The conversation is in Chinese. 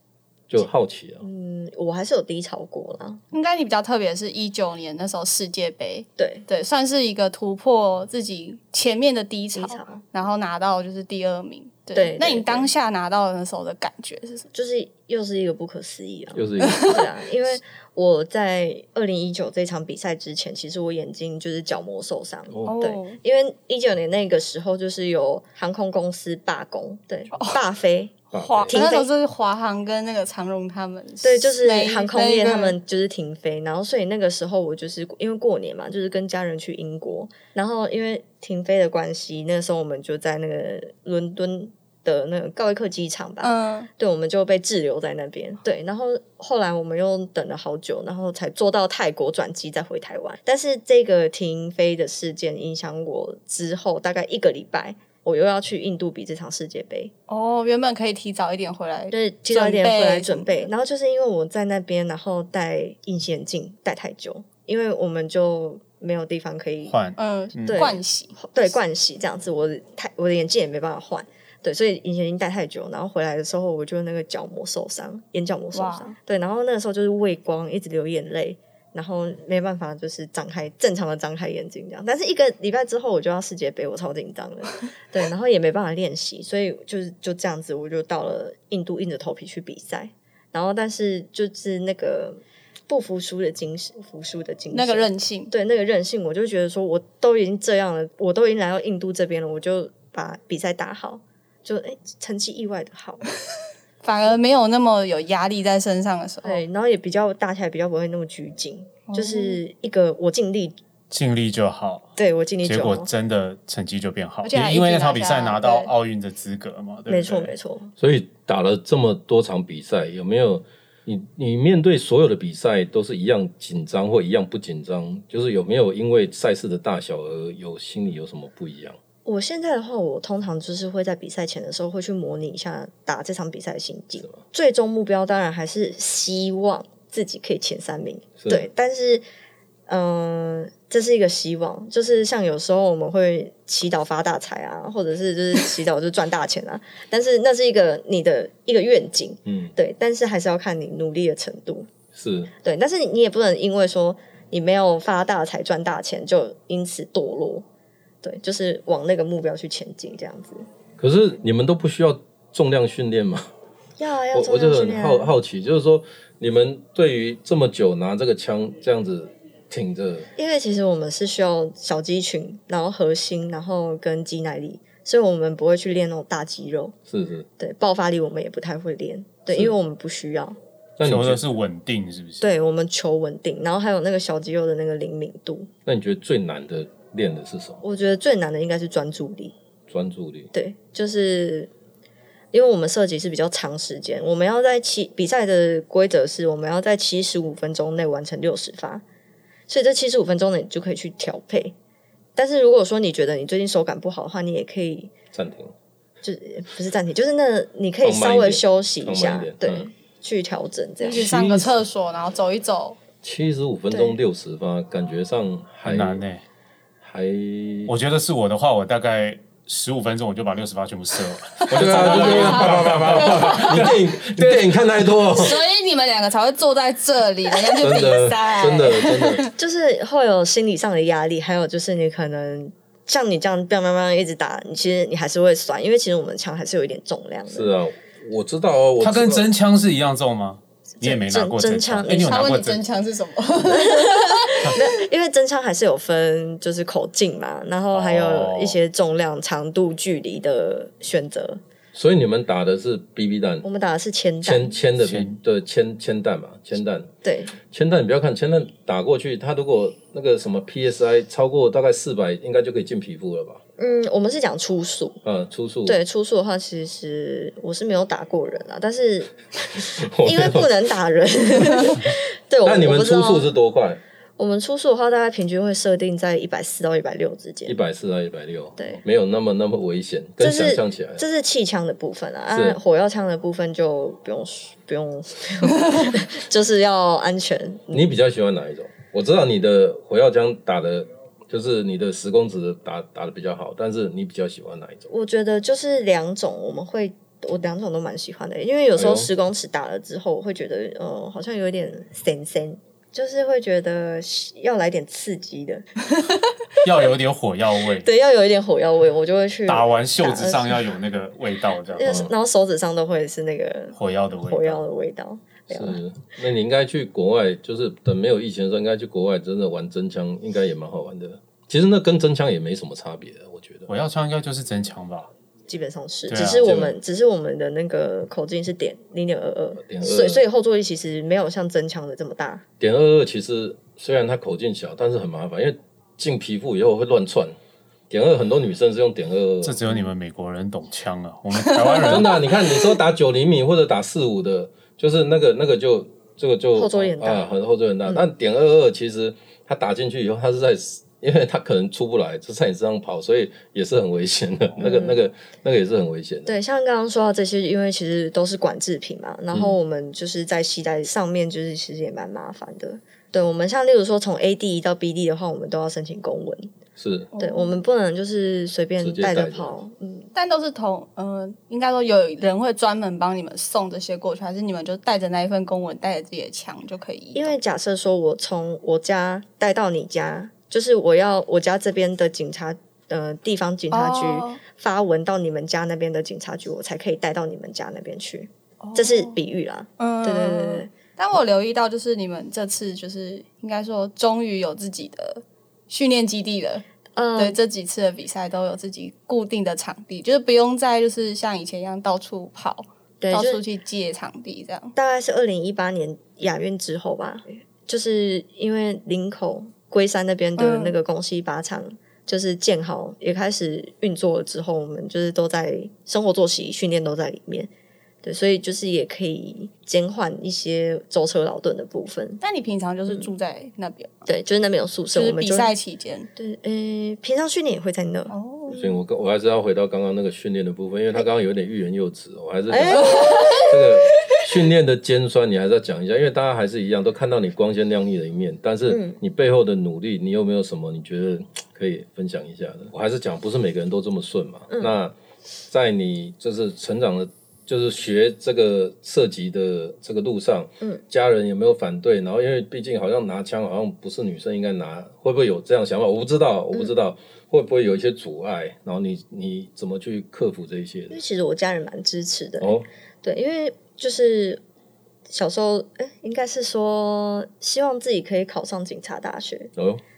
就好奇啊。嗯，我还是有低潮过啦。应该你比较特别是一九年那时候世界杯，对，对，算是一个突破自己前面的低潮，低潮啊然后拿到就是第二名。对，对那对你当下拿到的那时候的感觉是什么？就是又是一个不可思议啊。就是一个对啊，因为我在二零一九这场比赛之前，其实我眼睛就是角膜受伤。哦对，因为一九年那个时候就是有航空公司罢工，对，哦罢飞，华大 停飞飞那时候是华航跟那个长荣他们，对，就是那一航空业那一他们就是停飞，然后所以那个时候我就是因为过年嘛，就是跟家人去英国，然后因为停飞的关系，那时候我们就在那个伦敦的那个高威克机场吧，嗯，对，我们就被滞留在那边。对，然后后来我们又等了好久，然后才坐到泰国转机再回台湾。但是这个停飞的事件影响我之后大概一个礼拜。我又要去印度比这场世界杯，哦，原本可以提早一点回来，对，提早一点准备回来准备。然后就是因为我在那边，然后戴隐形眼镜戴太久，因为我们就没有地方可以换嗯，对冠喜，对冠洗这样子，我的太我的眼镜也没办法换，对，所以隐形眼镜戴太久，然后回来的时候我就那个角膜受伤，眼角膜受伤哇，对，然后那个时候就是畏光，一直流眼泪，然后没办法就是张开正常的张开眼睛这样，但是一个礼拜之后我就要世界杯，我超紧张 的，对，然后也没办法练习，所以就是就这样子，我就到了印度硬着头皮去比赛，然后但是就是那个不服输的精神，服输的精神，那个韧性，对那个任性，我就觉得说，我都已经这样了，我都已经来到印度这边了，我就把比赛打好，就哎成绩意外的好，反而没有那么有压力在身上的时候，对，然后也比较打起来比较不会那么拘谨，就是一个我尽力，尽力就好，对我尽力结就果好，真的成绩就变好，而且还也因为一直那场拿比下赛拿到对奥运的资格嘛，对不对没错没错，所以打了这么多场比赛，有没有你你面对所有的比赛都是一样紧张或一样不紧张，就是有没有因为赛事的大小而有心里有什么不一样？我现在的话，我通常就是会在比赛前的时候会去模拟一下打这场比赛的心境。最终目标当然还是希望自己可以前三名，是对。但是，嗯、这是一个希望，就是像有时候我们会祈祷发大财啊，或者是就是祈祷就赚大钱啊。 但是那是一个你的一个愿景，嗯，对。但是还是要看你努力的程度，是对。但是你也不能因为说你没有发大财赚大钱，就因此堕落。对，就是往那个目标去前进，这样子。可是你们都不需要重量训练吗？要啊要我重我就量训很练好好奇，就是说你们对于这么久拿这个枪这样子挺着，因为其实我们是需要小肌群，然后核心，然后跟肌耐力，所以我们不会去练那种大肌肉。是是？对，爆发力我们也不太会练，对，是因为我们不需要。那你求觉的得是稳定，是不是？对，我们求稳定，然后还有那个小肌肉的那个灵敏度。那你觉得最难的练的是什么？我觉得最难的应该是专注力。专注力。对，就是因为我们射击是比较长时间，我们要在七比赛的规则是我们要在七十五分钟内完成六十发，所以这七十五分钟内你就可以去调配。但是如果说你觉得你最近手感不好的话，你也可以暂停。就是不是暂停，就是那你可以放慢稍一微点休息一放下慢一点，对，嗯去调整这样去。上个厕所，然后走一走。七十五分钟对六十发，感觉上还很难呢、还我觉得是我的话，我大概十五分钟我就把六十发全部射完。对啊，就是啪啪啪啪 啪，你电影你电影看太 多，所以你们两个才会坐在这里，人家去 真比的赛，真的真的，就是会有心理上的压力，还有就是你可能像你这样 bang bang bang 一直打，你其实你还是会酸，因为其实我们枪还是有一点重量的。是啊，我知道哦，我它跟知道真枪是一样重吗？你也没拿过真枪，真枪欸哎，你有他拿问过你真枪是什么？因为真枪还是有分，就是口径嘛，然后还哦有一些重量、长度、距离的选择。所以你们打的是 BB 弹我，们打的是铅弹铅，铅的铅对铅铅弹嘛，铅弹对，铅弹你不要看铅弹打过去，它如果那个什么 PSI 超过大概四百，应该就可以进皮肤了吧？嗯，我们是讲初速。嗯，出速，对初速的话，其实我是没有打过人啊，但是我没因有为不能 打人，对，我那你们我不知出道速是多快？我们初速的话，大概平均会设定在一百四到一百六之一间。百四啊到一百六，对，没有那么那么危险，这跟想是象起来，这是气枪的部分啊，是啊火药枪的部分就不用不用， 就是要安全。你比较喜欢哪一种？我知道你的火药枪打的，就是你的十公尺打打的比较好，但是你比较喜欢哪一种？我觉得就是两种，我们会我两种都蛮喜欢的，因为有时哎候呦十公尺打了之后，我会觉得呃好像有一点神神，就是会觉得要来点刺激的，要有点火药味，对，要有一点火药味，我就会去打完袖子上要有那个味道，这因为样然后手指上都会是那个火药的火味药道。的味道。对啊是，那你应该去国外，就是等没有疫情的时候，应该去国外真的玩真枪，应该也蛮好玩的。其实那跟真枪也没什么差别，啊我觉得。火药枪应该就是真枪吧？基本上是，对啊只是我基们只是我们的那个口径是点零点二二， 0.22所以所以后坐力其实没有像真枪的这么大。点二二其实虽然它口径小，但是很麻烦，因为进皮肤以后会乱窜。点二很多女生是用点二二，这只有你们美国人懂枪啊，我们台湾 真 人的啊、你看你说打九厘米或者打四五的，就是那个那个就这个就后坐力很大嗯啊，很后坐力很大。但点二二其实它打进去以后，它是在，因为它可能出不来，就在你身上跑，所以也是很危险的。那个那个那个也是很危险的。嗯对，像刚刚说到这些，因为其实都是管制品嘛，然后我们就是在系带上面，就是其实也蛮麻烦的。对，我们像例如说从 A 地到 B 地的话，我们都要申请公文。是对，我们不能就是随直便接带着带着跑。嗯， 但都是同，呃，应该说有人会专门帮你们送这些过去，还是你们就带着那一份公文，带着自己的枪就可以移动？因为假设说我从我家带到你家，就是我要我家这边的警察，呃，地方警察局。哦发文到你们家那边的警察局，我才可以带到你们家那边去。这是比喻啦，嗯，对对对对对。哦但我有留意到，就是你们这次就是应该说，终于有自己的训练基地了。对，嗯，这几次的比赛都有自己固定的场地，就是不用再就是像以前一样到处跑，对，到就处是去借场地这样。大概是二零一八年亚运之后吧，就是因为林口龟山那边的嗯那个公西靶场。就是建好也开始运作了之后，我们就是都在生活作息、训练都在里面，对，所以就是也可以减缓一些舟车劳顿的部分。但你平常就是住在那边吗，嗯对，就是那边有宿舍，就是我们比就赛期间对，呃，平常训练也会在那。哦。所以我跟我还是要回到刚刚那个训练的部分，因为他刚刚有点欲言又止，哦我还是想哎这个训练的尖酸你还是要讲一下，因为大家还是一样都看到你光鲜亮丽的一面，但是你背后的努力，你有没有什么你觉得嘖可以分享一下的？我还是讲，不是每个人都这么顺嘛。那在你就是成长的。就是学这个射击的这个路上，嗯，家人有没有反对？然后因为毕竟好像拿枪好像不是女生应该拿，会不会有这样想法？我不知道，我不知道、会不会有一些阻碍，然后你你怎么去克服这一些因的为？其实我家人蛮支持的，哦，对，因为就是小时候，哎，应该是说希望自己可以考上警察大学。哦，